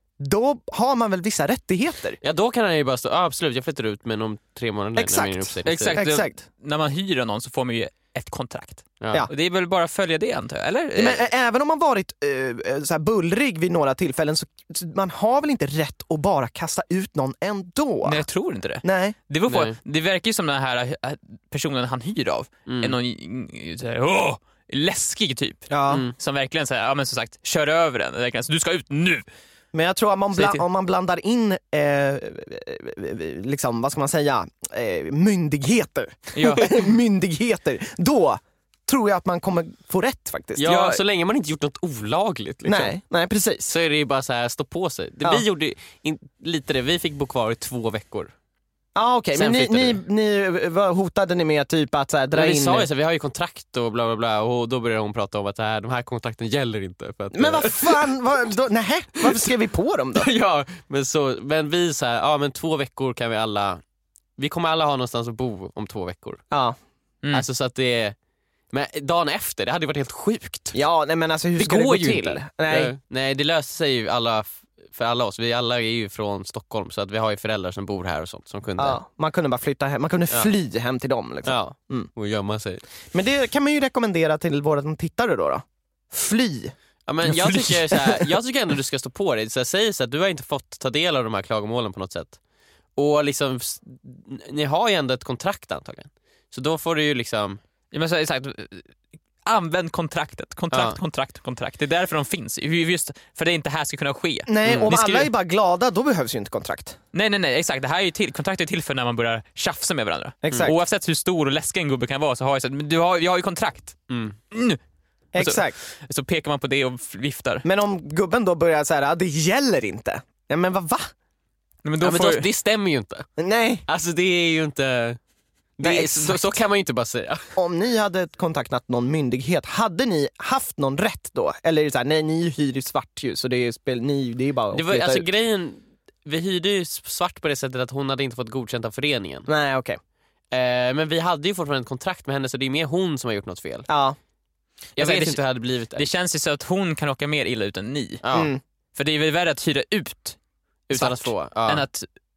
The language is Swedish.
då har man väl vissa rättigheter? Ja då kan han ju bara stå, absolut jag flyttar ut men om tre månader när Exakt. min uppsägningstid. Exakt. Exakt. När man hyr någon så får man ju ett kontrakt. Ja. Och det är väl bara att följa det antar jag, eller? Men även om man varit eh, eh, så här bullrig vid några tillfällen så, så man har väl inte rätt att bara kasta ut någon ändå? Nej jag tror inte det. Nej. Det, var Nej. på, det verkar ju som den här äh, personen han hyr av Mm. är någon mm, så här, åh, läskig typ. Ja. Mm. Som verkligen säger, ja men som sagt, kör över den. Så du ska ut nu! Men jag tror att man Säg bla- till. om man blandar in, eh, liksom, vad ska man säga, eh, myndigheter. Ja. myndigheter, då tror jag att man kommer få rätt faktiskt. Ja, Jag- så länge man inte gjort något olagligt liksom. Nej, nej precis. så är det ju bara så här stå på sig. Det, Ja. Vi gjorde in, lite det, vi fick bo kvar i två veckor. Ja okej, Sen men ni, ni, ni vad hotade ni med typ att så här, dra Men vi in... sa ju så här, vi har ju kontrakt och bla bla bla och då började hon prata om att det här, de här kontrakten gäller inte. För att, Men vad fan, vad, då, nej, varför skrev vi på dem då? ja, men, så, men vi så här, ja men två veckor kan vi alla, vi kommer alla ha någonstans att bo om två veckor. Ja, Mm. Alltså så att det är, men dagen efter, det hade ju varit helt sjukt. ja nej men alltså hur det ska går det gå ju till? inte. Nej. Eh, nej det löste sig ju alla, för alla oss, vi alla är ju från Stockholm så att vi har ju föräldrar som bor här och sånt som kunde Ja, man kunde bara flytta hem, man kunde Ja. fly hem till dem. Liksom. Ja, Mm. och gömma sig. Men det kan man ju rekommendera till våra tittare då. då. Fly! Ja, men jag, tycker så här, jag tycker ändå du ska stå på dig. Så här, säg så att du har inte fått ta del av de här klagomålen på något sätt. Och liksom, ni har ju ändå ett kontrakt antagligen. Så då får du ju liksom, Ja, men så, exakt. Använd kontraktet. Kontrakt, Ja. kontrakt, kontrakt. Det är därför de finns. Just för det inte här ska kunna ske. Nej, Mm. om skriver- alla är bara glada då behövs ju inte kontrakt. Nej, nej, nej, exakt. Det här är ju till, kontraktet är till för när man börjar tjafsa med varandra. Exakt. Oavsett hur stor och läskig en gubbe kan vara så har jag så, men du har, jag har ju kontrakt. mm. Mm. Exakt. Så pekar man på det och viftar. Men om gubben då börjar så här, "Ah, det gäller inte. Ja, men vad va? Nej, men då ja, men får, då, det stämmer ju inte. Nej. Alltså det är ju inte, Är, så, så kan man ju inte bara säga. Om ni hade kontaktat någon myndighet, hade ni haft någon rätt då? Eller är det så här, nej ni hyr i svart ju så det är, spel, ni, det är bara att Det var, alltså ut. grejen, vi hyrde ju svart på det sättet att hon hade inte fått godkänt av föreningen. Nej okej. Eh, men vi hade ju fortfarande ett kontrakt med henne så det är mer hon som har gjort något fel. Ja. Jag säger, vet det- inte hur det hade blivit. Det känns ju så att hon kan åka mer illa ut än ni. ja, Mm. För det är väl värre att hyra ut utan svart att få. Ja. än att